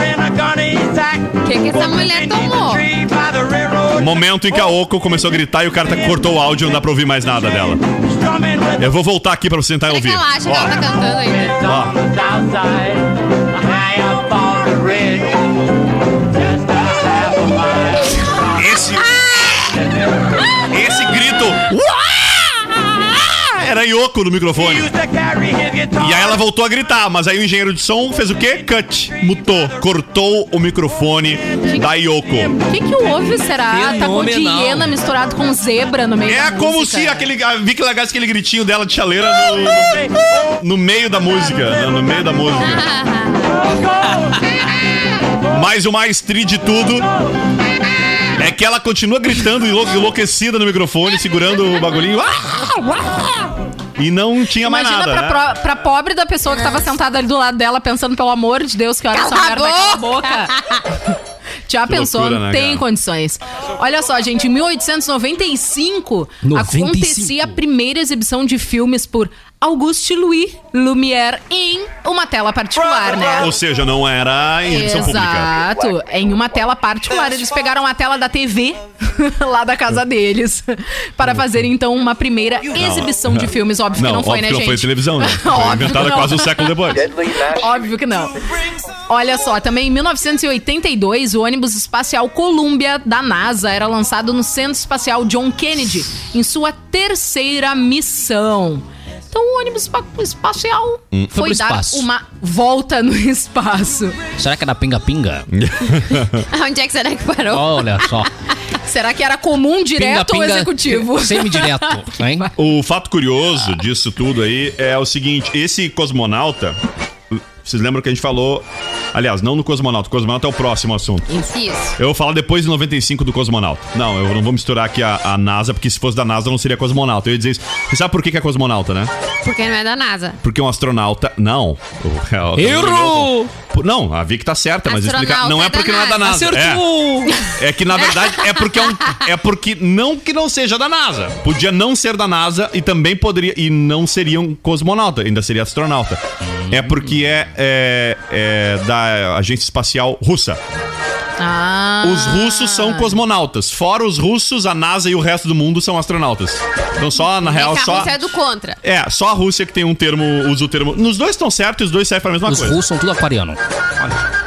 O que, que essa mulher tomou? Momento em que a Oco começou a gritar e o cara tá- cortou o áudio, não dá pra ouvir mais nada dela. Eu vou voltar aqui pra você tentar Será que ouvir. ela acha que ela tá cantando ainda? Ó, ó. Esse. Esse grito. "Uá!" Era Yoko soco no microfone. E aí ela voltou a gritar, mas aí o engenheiro de som fez o quê? Cut. Mutou. Cortou o microfone da Yoko. O que, que houve, será? Tá com de Fenomenal. hiena misturado com zebra no meio É da como música. né? se aquele, a Vicky largasse aquele gritinho dela de chaleira no, no meio da música. né? No, no meio da música. Mas o mais tri de tudo é que ela continua gritando enlou- enlouquecida no microfone, segurando o bagulhinho. ah! Ah, E não tinha mais Imagina nada. pra, né? pro- pra pobre da pessoa que tava sentada ali do lado dela, pensando, pelo amor de Deus, que hora essa É. Cala a merda cala a boca. Já Que pensou, loucura, não né, tem cara? condições. Olha só, gente, em 1895 95. acontecia a primeira exibição de filmes por Auguste Louis Lumière em uma tela particular, né? Ou seja, não era em edição pública. Exato. É Em uma tela particular. Eles pegaram a tela da TV lá da casa deles para fazer, então, uma primeira exibição de filmes. Óbvio que Não, não foi, óbvio né, que não gente? foi televisão, né? Foi Óbvio que inventada não. quase um século depois. Óbvio que não. Ah. Olha só, também em 1982, o ônibus espacial Columbia da NASA era lançado no Centro Espacial John Kennedy em sua terceira missão. Então o ônibus espa- espacial Foi Hum. foi, pro dar espaço. uma volta no espaço. Será que é era pinga-pinga? Onde é que será que parou? Olha só. Será que era comum direto ou executivo? Semidireto, hein? O fato curioso disso tudo aí é o seguinte: esse cosmonauta. Vocês lembram que a gente falou. Aliás, não no cosmonauta. O cosmonauta é o próximo assunto. Isso. Eu vou falar depois de 95 do cosmonauta. Não, eu não vou misturar aqui a, a NASA, porque se fosse da NASA não seria cosmonauta. Eu ia dizer isso. Você sabe por que, que é cosmonauta, né? Porque não é da NASA. Porque um astronauta. Não. O- Errou! Não, a Vic tá certa, mas explicar. Não é Astronauta é da porque não é da NASA. É. Acertou! É que na verdade é porque é, um, é porque não que não seja da NASA. Podia não ser da NASA e também poderia e não seria um cosmonauta, ainda seria astronauta. É porque é, é- é da agência espacial russa. Ah. Os russos são cosmonautas. Fora os russos, a NASA e o resto do mundo são astronautas. Então só na real é que a só Rússia é do contra. é só a Rússia que tem um termo usa o termo. Nos dois estão certos e os dois servem para a mesma Os coisa. russos são tudo aquariano.